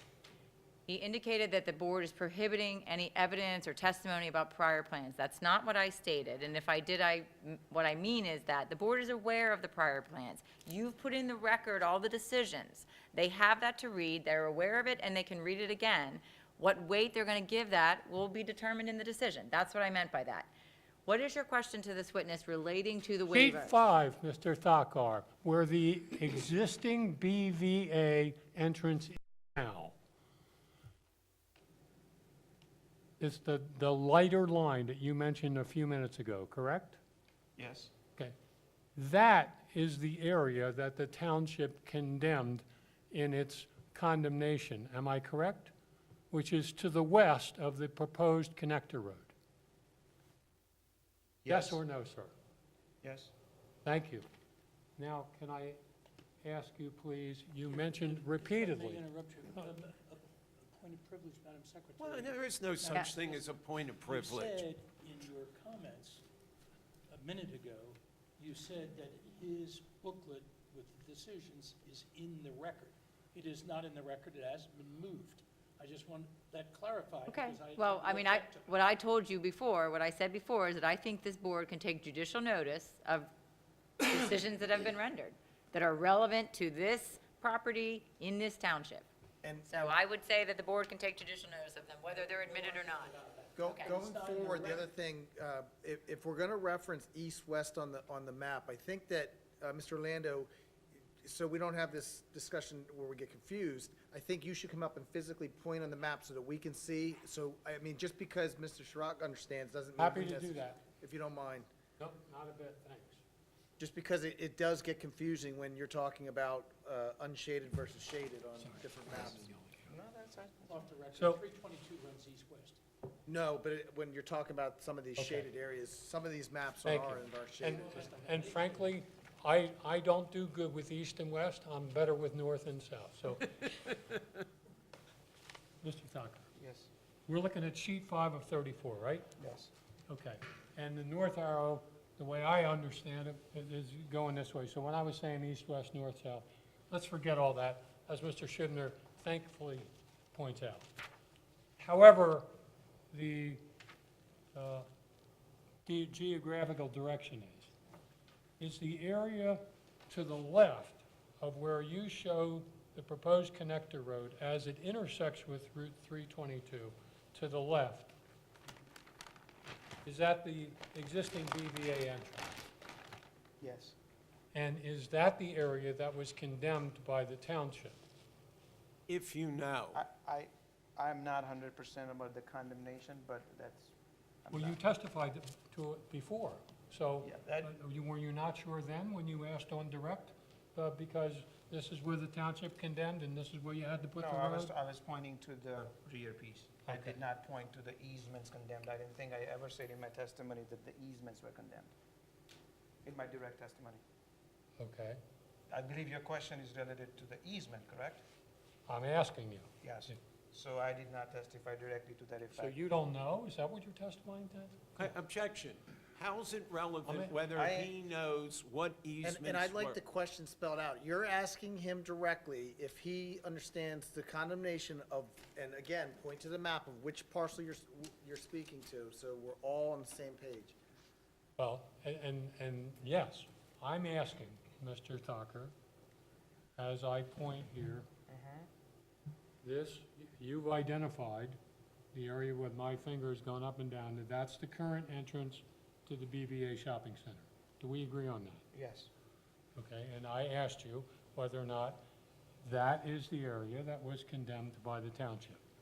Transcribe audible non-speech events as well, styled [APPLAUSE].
He indicated that the board is prohibiting any evidence or testimony about prior plans. That's not what I stated, and if I did, I, what I mean is that the board is aware of the prior plans. You've put in the record all the decisions. They have that to read, they're aware of it, and they can read it again. What weight they're gonna give that will be determined in the decision. That's what I meant by that. What is your question to this witness relating to the Sheet waiver? five, Mr. Thakkar, where the existing BVA entrance is now. It's the, the lighter line that you mentioned a few minutes ago, correct? Yes. Okay. That is the area that the township condemned in its condemnation, am I correct? Which is to the west of the proposed connector road. Yes or no, sir? Yes. Thank you. Now, can I ask you, please, you mentioned repeatedly, May I interrupt you? Um, A a point of privilege, Madam Well, Secretary. there is no such thing as a point of You privilege. said in your comments a minute ago, you said that his booklet with the decisions is in the record. It is not in the record, it hasn't been moved. I just want that clarified. Okay, because well, didn't I look mean, I, up to- what I told you before, what I said before is that I think this board can take judicial notice of decisions that have been rendered, that are relevant to this property in this township. And So I would say that the board can take judicial notice of them, whether they're admitted or not. go- Okay. going forward, the other thing, uh, if, if we're going to reference east-west on the, on the map, I think that, uh, Mr. Orlando, so we don't have this discussion where we get confused, I think you should come up and physically point on the map so that we can see. So, I mean, just because Mr. Shrock understands doesn't mean. Happy he to do doesn't, that. If you don't mind. no, not a bit, thanks. Just because it, it does get confusing when you're talking about uh, unshaded versus shaded on different maps. Off the record, So- 322 runs east-west. No, but it- when you're talking about some of these Okay. shaded areas, some of these maps are Thank are you. And, shaded. and frankly, I, I don't do good with east and west, I'm better with north and south, [LAUGHS] so. Mr. Thacker? Yes. We're looking at sheet five of thirty-four, right? Yes. Okay, and the north arrow, the way I understand it, i- is going this way. So when I was saying east, west, north, south, let's forget all that, as Mr. Schindler thankfully points out. However, the uh, ge- geographical direction is, is the area to the left of where you show the proposed connector road as it intersects with Route 322, to the left, is that the existing BVA entrance? Yes. And is that the area that was condemned by the township? If you know, I, I, I'm not hundred percent about the condemnation, but that's. I'm Well, you not- testified to it before, so Yeah, uh, that- you- were you not sure then when you asked on direct? uh, Because this is where the township condemned and this is where you had to put No, the I was, road? I was pointing to the rear piece. I Okay. did not point to the easements condemned. I didn't think I ever said in my testimony that the easements were condemned. In my direct testimony. Okay, I believe your question is related to the easement, correct? I'm asking you. Yes. So I did not testify directly to that So effect. you don't know? Is that what you're testifying to? Okay, Uh, objection. How's it relevant Comment? whether I- he knows what And, easements and I'd like were? the question spelled out. You're asking him directly if he understands the condemnation of, and again, point to the map of which parcel you're, s- you're speaking to, so we're all on the same page. Well, a- and, and yes, I'm asking, Mr. Thacker, as I point here, Mm-hmm. this, you've identified the area where my finger's gone up and down, that that's the current entrance to the BVA shopping center. Do we agree on that? Yes. Okay, and I asked you whether or not that is the area that was condemned by the township.